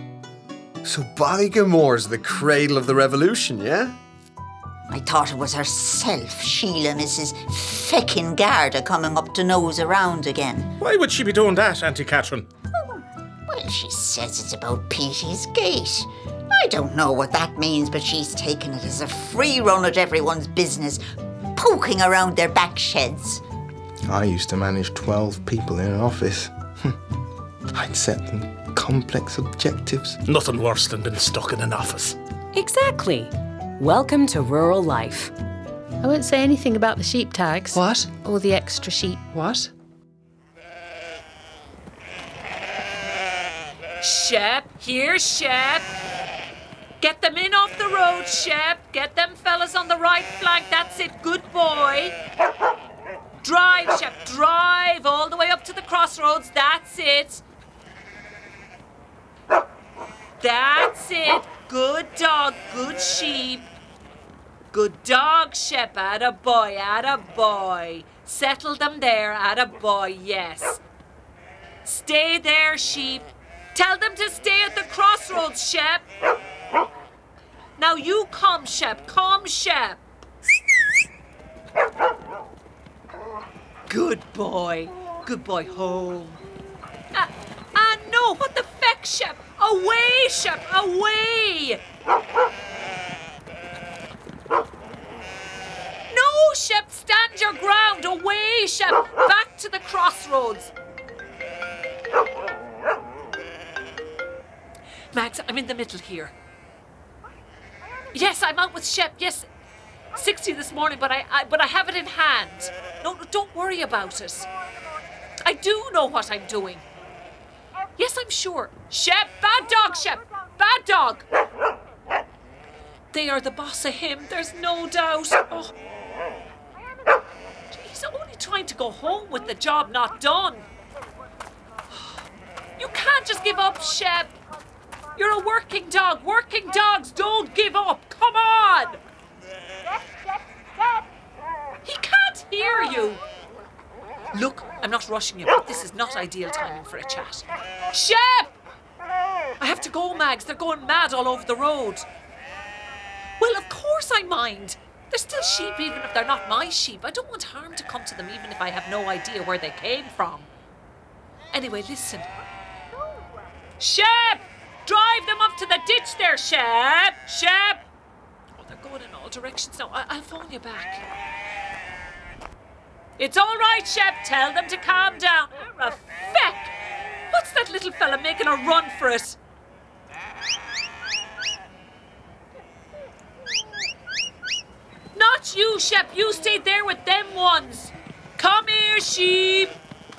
So Ballygamore's the cradle of the revolution, yeah? I thought it was herself, Sheila, Mrs. Feckin Garda, coming up to nose around again. Oh, Why would she be doing that, Auntie Catherine? Well, she says it's about Petey's Gate. I don't know what that means, but she's taken it as a free run at everyone's business, poking around their back sheds. I used to manage 12 people in an office. I'd set them complex objectives. Nothing worse than being stuck in an office. Exactly. Welcome to rural life. I won't say anything about the sheep tags. What? Or the extra sheep. What? Shep, here, Shep. Get them in off the road, Shep. Get them fellas on the right flank. That's it. Good boy. Drive, Shep. Drive all the way up to the crossroads. That's it. That's it. Good dog. Good sheep. Good dog, Shep. At a boy. At a boy. Settle them there. At a boy. Yes. Stay there, sheep. Tell them to stay at the crossroads, Shep. Now you come, Shep. Come, Shep. Good boy. Good boy. Home. Ah, ah, no. What the feck, Shep? Away, Shep. Away. No, Shep. Stand your ground. Away, Shep. Back to the crossroads. Max, I'm in the middle here. Yes, I'm out with Shep. Yes, 60 this morning, but I, I but I have it in hand. No, no, don't worry about it. I do know what I'm doing. Yes, I'm sure. Shep, bad dog, Shep, bad dog. They are the boss of him. There's no doubt. Oh. He's only trying to go home with the job not done. You can't just give up, Shep. You're a working dog. Working dogs don't give up. Come on. He can't hear you. Look, I'm not rushing you, but this is not ideal timing for a chat. Shep! I have to go, Mags. They're going mad all over the road. Well, of course I mind. They're still sheep, even if they're not my sheep. I don't want harm to come to them, even if I have no idea where they came from. Anyway, listen. Shep! Drive them up to the ditch there, Shep! Shep! Oh, they're going in all directions now. I- I'll phone you back. It's all right, Shep. Tell them to calm down. You're a feck! What's that little fella making a run for it? Not you, Shep. You stayed there with them ones. Come here, sheep.